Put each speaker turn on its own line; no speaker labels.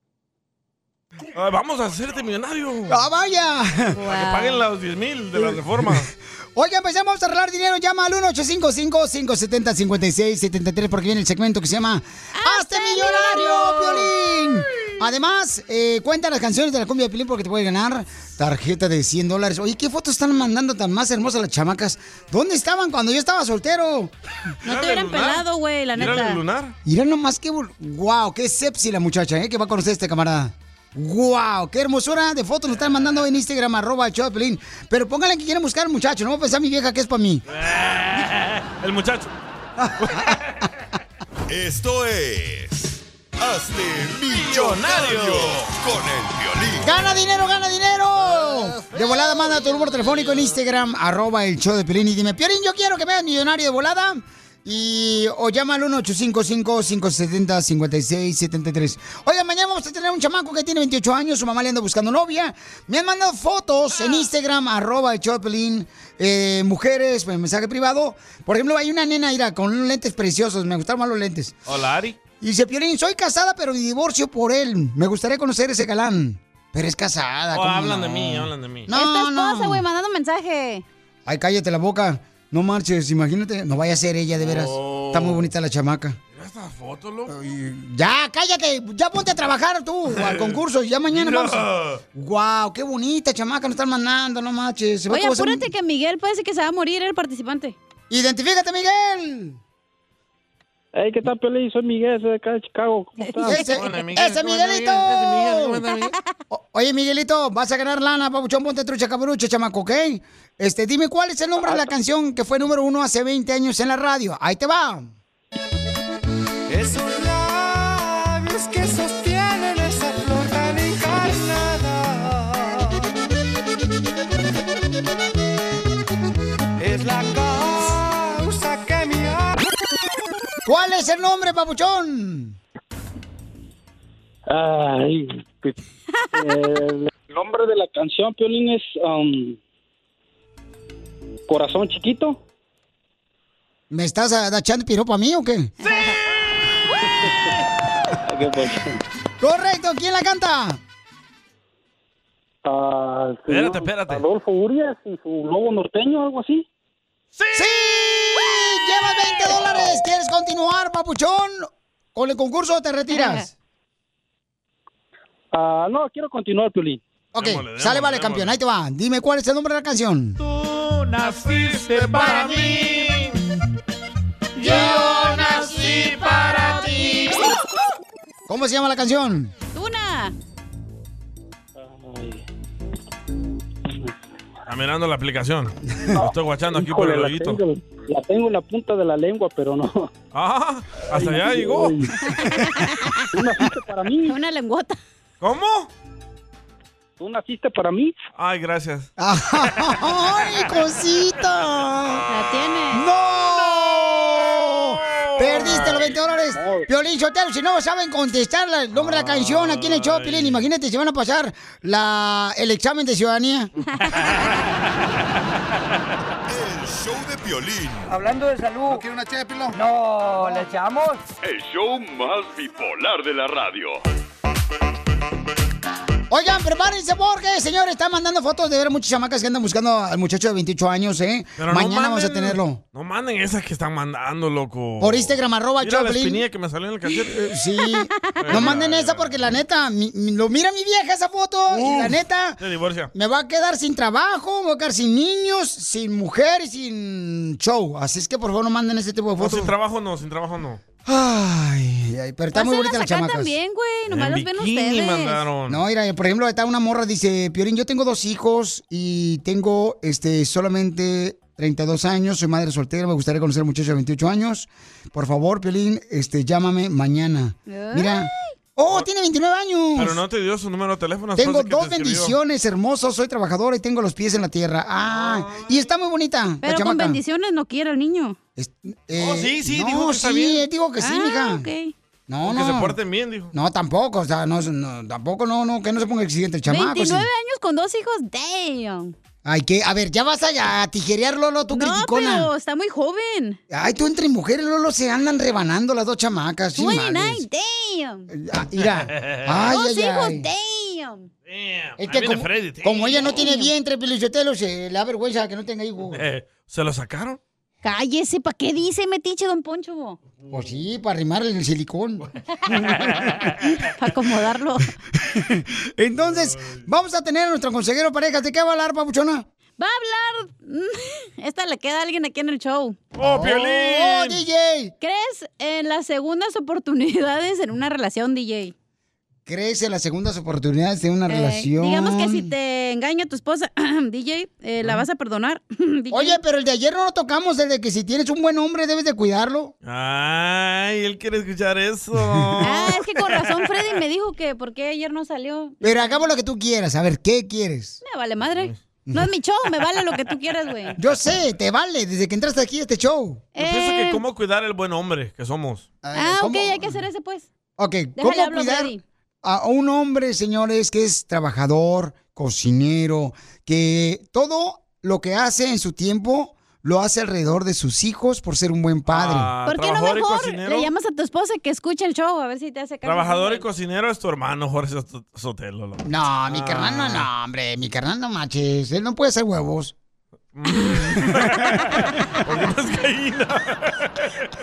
Ah, vamos a hacerte millonario.
¡Ah, vaya!
Para que paguen los 10 mil de la reforma.
Oigan, pues ya vamos a arreglar dinero. Llama al 1-855-570-5673 porque viene el segmento que se llama
Ah,
¡Hazte millonario, Piolín! Además, eh, cuenta las canciones de la cumbia de Piolín porque te puede ganar tarjeta de 100 dólares. Oye, ¿qué fotos están mandando tan más hermosas las chamacas? ¿Dónde estaban cuando yo estaba soltero?
No te hubieran pelado, güey, la
Mira
neta.
el lunar.
Mira nomás qué... bul- ¡Guau! ¡Qué sepsi la muchacha, eh! Que va a conocer este camarada. ¡Guau! ¡Qué hermosura de fotos nos están mandando en Instagram, arroba el show de Piolín. Pero pónganle que quieren buscar, muchacho. No va a pensar mi vieja que es para mí.
El muchacho.
Esto es. Hazte millonario con el violín.
¡Gana dinero, gana dinero! De volada, manda tu número telefónico en Instagram, arroba el show de Piolín y dime, Piolín, yo quiero que me hagas millonario de volada. Y o llama al 1-855-570-5673. Oiga, mañana vamos a tener un chamaco que tiene 28 años, su mamá le anda buscando novia. Me han mandado fotos en Instagram, arroba el show de Piolín, eh, mujeres, pues, mensaje privado. Por ejemplo, hay una nena, mira, con unos lentes preciosos, me gustaron más los lentes.
Hola, Ari.
Y dice, Piolín, soy casada, pero mi divorcio por él. Me gustaría conocer ese galán. Pero es casada.
Oh,
¿cómo
hablan
no?
de mí, hablan de mí.
No,
Este
es tu
no.
esposa, güey, mandando mensaje.
Ay, cállate la boca. No marches, imagínate. No vaya a ser ella, de veras.
Oh.
Está muy bonita la chamaca.
Esta foto, loco.
Ya, cállate. Ya ponte a trabajar tú al concurso. Ya mañana
Mira.
vamos. a- Guau, qué bonita chamaca. Nos están mandando, no marches. Se va
Oye,
todo a hacer un-
apúrate que Miguel parece que se va a morir el participante.
¡Identifícate, Miguel!
Hey, ¿qué tal, Piolín? Soy Miguel, soy de acá de Chicago. ¿Cómo estás?
¡Ese, ese Miguelito! O- Oye, Miguelito, vas a ganar lana, papuchón, ponte trucha, caberucho, chamaco, ¿ok? Este, dime cuál es el nombre de la canción que fue número uno hace 20 años en la radio. Ahí te va.
Esos labios que sostienen esa flor tan encarnada. Es la causa que mi
¿Cuál es el nombre, papuchón?
Ay, pi- el nombre de la canción, Piolín, es um, Corazón Chiquito.
¿Me estás ah, echando piropo a mí o qué?
Ok, pues,
Correcto, ¿quién la canta?
ah, sí,
Espérate,
¿no?
espérate.
Adolfo Urias y su lobo norteño, algo así.
¡Sí! ¡Llevas 20 dólares! ¿Quieres continuar, papuchón? ¿Con el concurso o te retiras?
Ah, no, quiero continuar, Piolín.
Ok, sale, vale, campeón. Ahí te va. Dime cuál es el nombre de la canción.
Tú naciste para mí. Yo nací para ti.
¿Cómo se llama la canción?
¡Tuna!
Está mirando la aplicación. Lo estoy guachando aquí por
Híjole,
el
la
hoyito.
tengo, la tengo en la punta de la lengua, pero no.
Ah, hasta allá
Ay,
llegó.
ay. Una fiesta para mí.
Una lengüota.
¿Cómo?
¿Tú naciste para mí?
Ay, gracias.
¡Ay, cosita! ¡La
tiene!
¡No! Perdiste los 20 dólares. Piolín Sotelo, si no saben contestar la- el nombre de la
Ah.
canción aquí en el show, Piolín, imagínate, se van a pasar la, el examen de ciudadanía.
El show de Piolín.
Hablando de salud. ¿No quiere una ché No, ¿le echamos?
El show más bipolar de la radio.
Oigan, prepárense porque, señores, están mandando fotos de ver muchas chamacas que andan buscando al muchacho de 28 años, ¿eh?
Pero no
Mañana vamos a
manden-
tenerlo.
No manden esas que están mandando, loco.
Por Instagram, arroba
Mira la
Choplin. Eh,
espinilla que me salió en el cachete.
Sí. No manden esa porque la neta, mi- mi- lo mira mi vieja esa foto y la neta...
Se divorcia.
Me va a quedar sin trabajo, me voy a quedar sin niños, sin mujer y sin show. Así es que por favor no manden ese tipo de
No,
fotos.
sin trabajo no, sin trabajo no.
Ay, ay, pero está muy
Pásenlas
bonita la
acá
chamacas.
también, güey. Nomás
En
las ven
bikini
ustedes.
mandaron.
No, mira, por ejemplo, está una morra, dice, Piorín, yo tengo dos hijos y tengo este solamente 32 años, soy madre soltera, me gustaría conocer a un muchacho de 28 años. Por favor, Piolín, este, llámame mañana. Mira, Oh, tiene 29 años.
Pero no te dio su número de teléfono.
Tengo
después de que
dos
te escribió.
bendiciones, hermoso. Soy trabajadora y tengo los pies en la tierra. Ah, y está muy bonita. la
Pero con
chamaca.
bendiciones no quiere el niño.
Eh,
Oh, sí, sí,
no,
dijo que está
sí,
bien.
él dijo que sí,
Ah,
mija.
ok.
No,
Que
no.
se porten bien, dijo.
No, tampoco, o sea, no, no, tampoco, no, no, que no se ponga exigente el chamaco.
29
sí.
años con dos hijos, damn.
Ay, que, a ver, ya vas allá a tijerear, Lolo, tú
No,
criticona.
pero está muy joven.
Ay, tú entre mujeres, Lolo, se andan rebanando las dos chamacas. sí,
29,
males.
damn.
Ah, Mira, ay,
dos
ay,
hijos,
ay.
damn.
Es
Ahí
que
viene
como,
Freddy, damn.
como ella no tiene vientre, Pilichotelo, se le da vergüenza que no tenga hijos.
Eh, ¿Se lo sacaron?
Cállese, ¿para qué dice metiche, don Poncho?
Pues sí, para arrimarle el silicón.
para acomodarlo.
Entonces, vamos a tener a nuestro consejero parejas. ¿De qué va a hablar, papuchona?
Va a hablar. mm, Esta le queda a alguien aquí en el show.
¡Oh, Piolín!
¡Oh, DJ!
¿Crees en las segundas oportunidades en una relación, DJ?
¿Crees en las segundas oportunidades de una
Eh,
relación?
Digamos que si te engaña tu esposa, DJ, eh, ¿la vas a perdonar?
Oye, pero el de ayer no lo tocamos, el de que si tienes un buen hombre debes de cuidarlo.
Ay, él quiere escuchar eso.
Ah, es que con razón Freddy me dijo que por qué ayer no salió.
Pero hagamos lo que tú quieras, a ver, ¿qué quieres?
Me vale madre. No es mi show, me vale lo que tú quieras, güey.
Yo sé, te vale, desde que entraste aquí a este show.
Yo pienso
Eh.
que cómo cuidar el buen hombre que somos.
Ah, ok, hay que hacer ese pues.
Ok,
Déjale
¿cómo
hablo a
cuidar
Freddy.
a un hombre, señores, que es trabajador, cocinero, que todo lo que hace en su tiempo lo hace alrededor de sus hijos por ser un buen padre?
¿Por qué no
Ah, Trabajador y
mejor
cocinero.
le llamas a tu esposa que escuche el show? A ver si te hace caso.
Trabajador y cocinero es tu hermano, Jorge Sot- Sotelo. la-
No, mi
Ah.
carnal no, no, hombre, mi carnal no manches, él no puede hacer huevos.